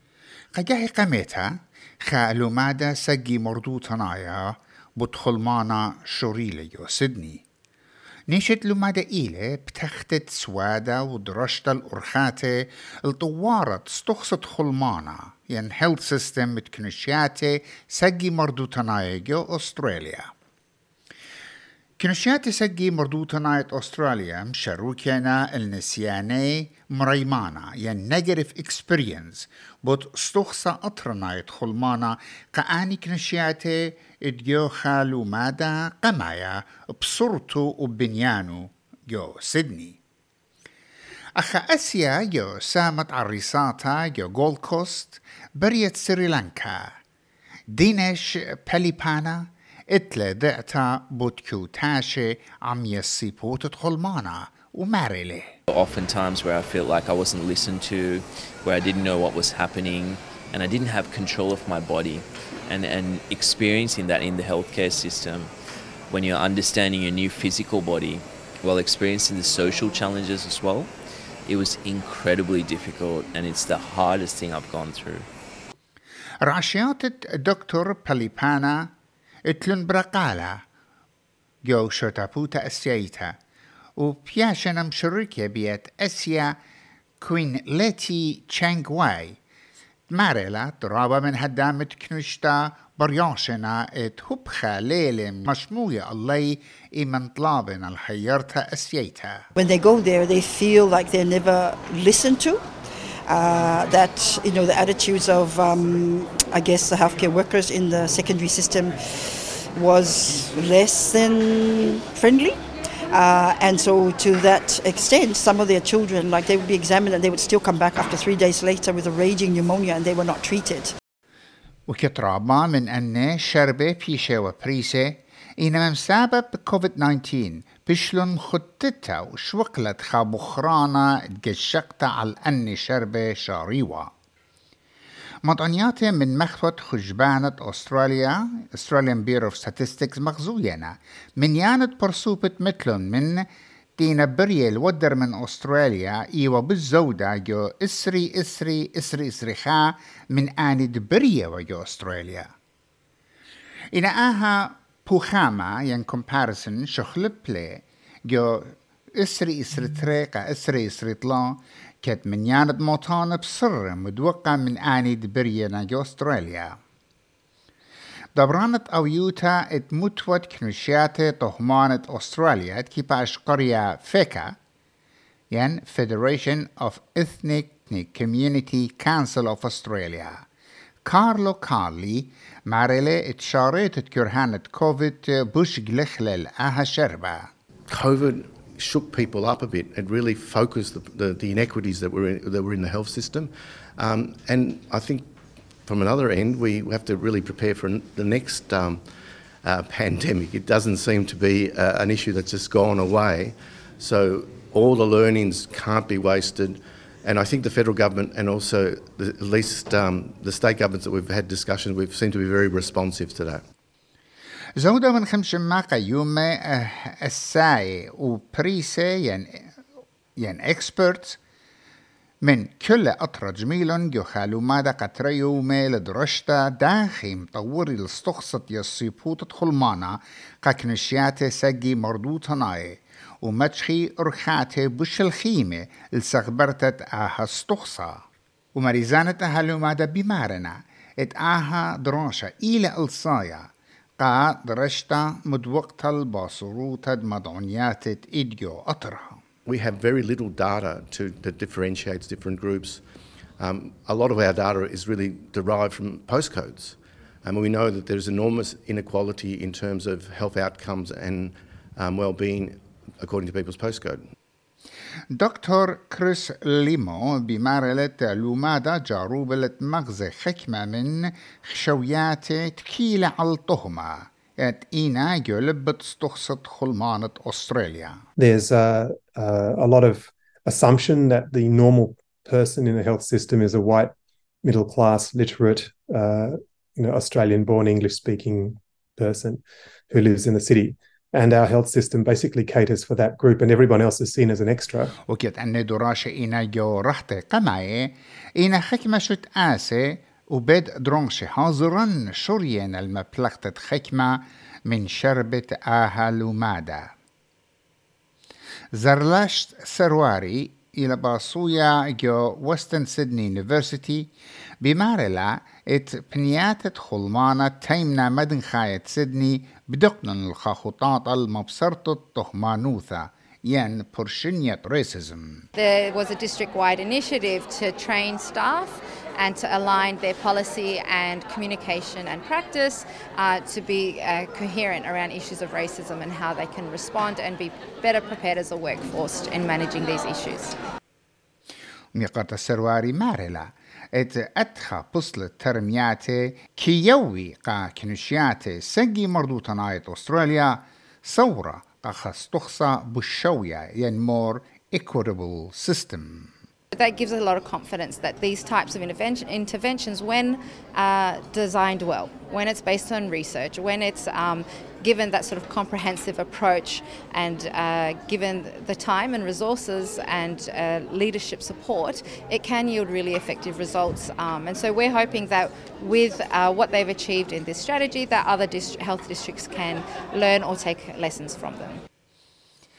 قجاهي قميتها خا لومادة سجي مردو تنايا بدخل مانا شوريليو سيدني نيشت لومادة إيلة بتختت سوادة ودرشت الأرخاتة الطوارة استخصت خلمانا ين هيلث سيستم متكنشياتي سجي مردو كنشيات سجي مردوطة نايت أستراليا مشاروكينا النسياني مريمانا يعني نجرف إكسبرينز بوت ستوخصة أطر نايت خلمانا قاني كنشياتي إديو خالو مادا قمايا بصورتو وبنيانو جو سيدني. أخا أسيا جو سامت عريساتا جو جول بريت سريلانكا. دينش بليبانا اتلاقيتها بتكوتاشي عم يسيبو تدخل معنا وماري له Often times where I felt like I wasn't listened to, where I didn't know what was happening, and I didn't have control of my body. And, and experiencing that in the healthcare system, when you're understanding your new physical body while experiencing the social challenges as well, it was incredibly difficult and it's the hardest thing I've gone through. راشيات Doctor Palipana. tlun braqala. Jo xotaputa assjajta u pjaxenam xurrikja biet essja Queen Letty Chang Wai. Marela draba من هدامة كنشتا بريانشنا تهبخا ليلم مشموية الله إمن طلابنا الحيرتها أسيتها When they go there they feel like they're never listened to uh, that you know the attitudes of um, I guess the healthcare workers in the secondary system was less than friendly. Uh, and so, to that extent, some of their children, like they would be examined and they would still come back after three days later with a raging pneumonia and they were not treated. إنما مسبب كوفيد 19 بشلون مخطتها وشوقلت خابخرانا تقشقتا على أن شربة شاريوة. مطعنياتي من مخفت خجبانة أستراليا Australian Bureau of Statistics مغزوينا. من يانت برسوبة مثلن من دينا بريل ودر من أستراليا إيوة بالزودة جو إسري إسري إسري إسريخا من آند بريا وجو أستراليا. إن آها بوخاما ين كومبارسن شخل بلي جو إسري إسري تريقة إسري إسري طلا كت من ياند موطان بسر مدوقة من آند بريا نجو أستراليا دبرانت أويوتا ات متوت كنشياتي طهمانت أستراليا كيباش قرية فيكا ين Federation of Ethnic Community Council of Australia. Carlo Carli معرله اتشارت كرهانة كوفيد بوش جلخلل اها Ahasherba. COVID shook people up a bit. It really focused the, the, the inequities that were, in, that were in the health system. Um, and I think from another end, we have to really prepare for the next um, uh, pandemic. It doesn't seem to be uh, an issue that's just gone away. So all the learnings can't be wasted. And I think the federal government and also the, at least um, the state governments that we've had discussions with seem to be very responsive to that. زودا من خمش ماقا يوم الساعي وبريسي يعني يعني experts من كل أطرج ميلون جو خالو مادا قطر يومي لدرشتا داخي مطوري لستخصت يصيبوت تخلمانا قاكنشياتي سجي مردوطة ناي. ومتشخي أرخاتي بش الخيمة لسغبرتت آها استخصى ومريزانة أهلو مادا بمارنا؟ إت آها دراشة إلى ألصايا. قا درشتا مدوقتا الباصروتا مدعونيات إديو أطرها. we have very little data to, that differentiates different groups. Um, a lot of our data is really derived from postcodes. And we know that there's enormous inequality in terms of health outcomes and um, well-being according to people's postcode. دکتر کریس لیمو بمارلت لومادا جاروبلت مغز حكمة من خشويات تكيلة على at Ina Australia. There's a, a, a lot of assumption that the normal person in the health system is a white, middle class, literate, uh, you know, Australian born English speaking person who lives in the city. And our health system basically caters for that group, and everyone else is seen as an extra. وكيت أن دراشة إنا جو رحت قمعي إنا خكمة شت ase. وبد درونش حاضرا شريان المبلغة خكمة من شربة آها لومادا زرلاشت سرواري إلى باصويا جو وستن سيدني يونيفرسيتي بمارلا إت بنيات خلمانة تيمنا مدن خاية سيدني بدقن الخاخطات المبصرة التهمانوثة ين برشنية racism. There was a district-wide initiative to train staff and to align their policy and communication and practice uh, to be uh, coherent around issues of racism and how they can respond and be better prepared as a workforce in managing these issues. نقاط السرواري مارلا ات اتخا بصل ترمياتي كيوي قا كنشياتي سجي مردو تنايت استراليا ثورة قا خستخصة بالشوية ينمور equitable system. That gives us a lot of confidence that these types of intervention, interventions, when uh, designed well, when it's based on research, when it's um, given that sort of comprehensive approach and uh, given the time and resources and uh, leadership support, it can yield really effective results. Um, and so we're hoping that with uh, what they've achieved in this strategy, that other dist- health districts can learn or take lessons from them.